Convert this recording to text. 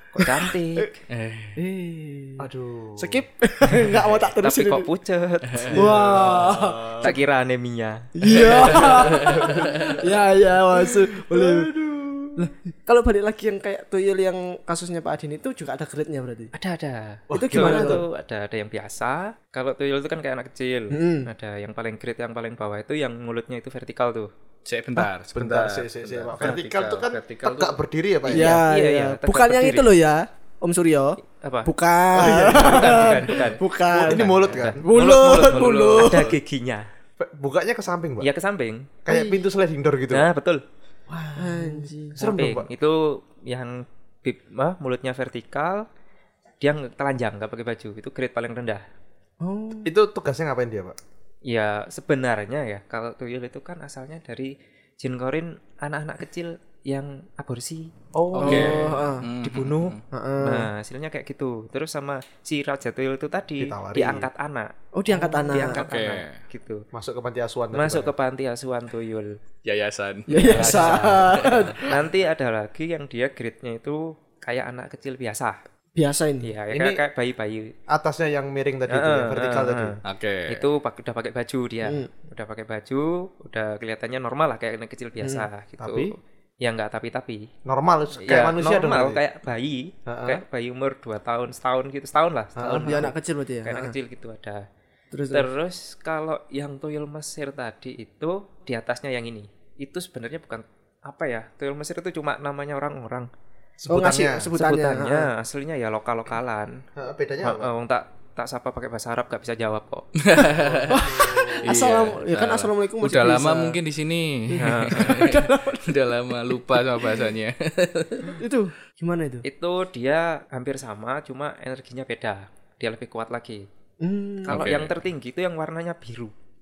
kok cantik Eh, eh Aduh. skip nggak mau tak tapi terusin. kok pucet Wah. tak kira anemia Iya. ya ya masuk. Boleh. Lah, kalau balik lagi yang kayak tuyul yang kasusnya Pak Adin itu juga ada grade-nya berarti. ada ada itu gimana Tuyul tuh? itu ada ada yang biasa kalau tuyul itu kan kayak anak kecil Hmm. ada yang paling grade yang paling bawah itu yang mulutnya itu vertikal tuh cek bentar, sebentar. Bentar, si, si, si, bentar. Pak. Vertikal tuh kan vertikal tuh- tegak berdiri ya, Pak? ya? Iya, iya, iya. iya, tegak Bukan yang berdiri. itu loh ya, Om Suryo. apa Bukan. bukan bukan Bukan. Ini mulut kan? Mulut, mulut. ada giginya Bukanya ke samping, Pak. ya ke samping Kayak pintu sliding door gitu. nah betul Anjing. Serem dong, Samping. Pak. Itu yang bib- ah, mulutnya vertikal, dia nge- telanjang nggak pakai baju. Itu grade paling rendah. Oh. Itu tugasnya ngapain dia, Pak? Ya sebenarnya ya kalau tuyul itu kan asalnya dari jin korin anak-anak kecil yang aborsi Oh. Oke. ah. Hmm. dibunuh. Heeh. Nah hasilnya kayak gitu. Terus sama si raja tuyul itu tadi Ditawari. diangkat anak, Oh, diangkat anak. diangkat Oke. anak gitu. Masuk ke panti asuhan. tadi, Masuk Pak. ya? ke panti asuhan tuyul. Yayasan. Ya, ya, San. Nanti ada lagi yang dia grade-nya itu kayak anak kecil biasa. Biasa ini. Iya, Ini- kayak kayak bayi-bayi atasnya yang miring tadi, itu Heeh, ya, vertikal heeh, tadi. heeh. Oke. itu pak- udah pakai Hmm. baju dia udah pakai baju udah kelihatannya normal lah kayak anak kecil biasa gitu Hmm. Tapi? ya nggak tapi-tapi normal kayak ya, manusia dong normal, berarti. kayak bayi Ha-ha. kayak bayi umur 2 tahun setahun gitu setahun lah setahun ya anak kecil berarti ya kayak anak Ha, kecil gitu ada terus terus. terus kalau yang tuyul Mesir tadi itu di atasnya yang ini itu sebenarnya bukan apa ya tuyul Mesir itu cuma namanya orang-orang oh sebutannya. ngasih sebutannya, Ah. sebutannya ha, ha. aslinya ya lokal lokalan Heeh, bedanya apa? Wong tak tak sapa pakai bahasa Arab gak bisa jawab kok Assalam- ya kan assalamualaikum masih Iya. Ah. udah lama bisa. mungkin di sini udah lama lupa sama bahasanya itu gimana itu itu dia hampir sama cuma energinya beda dia lebih kuat lagi Hmm, kalau Oke. yang tertinggi itu yang warnanya biru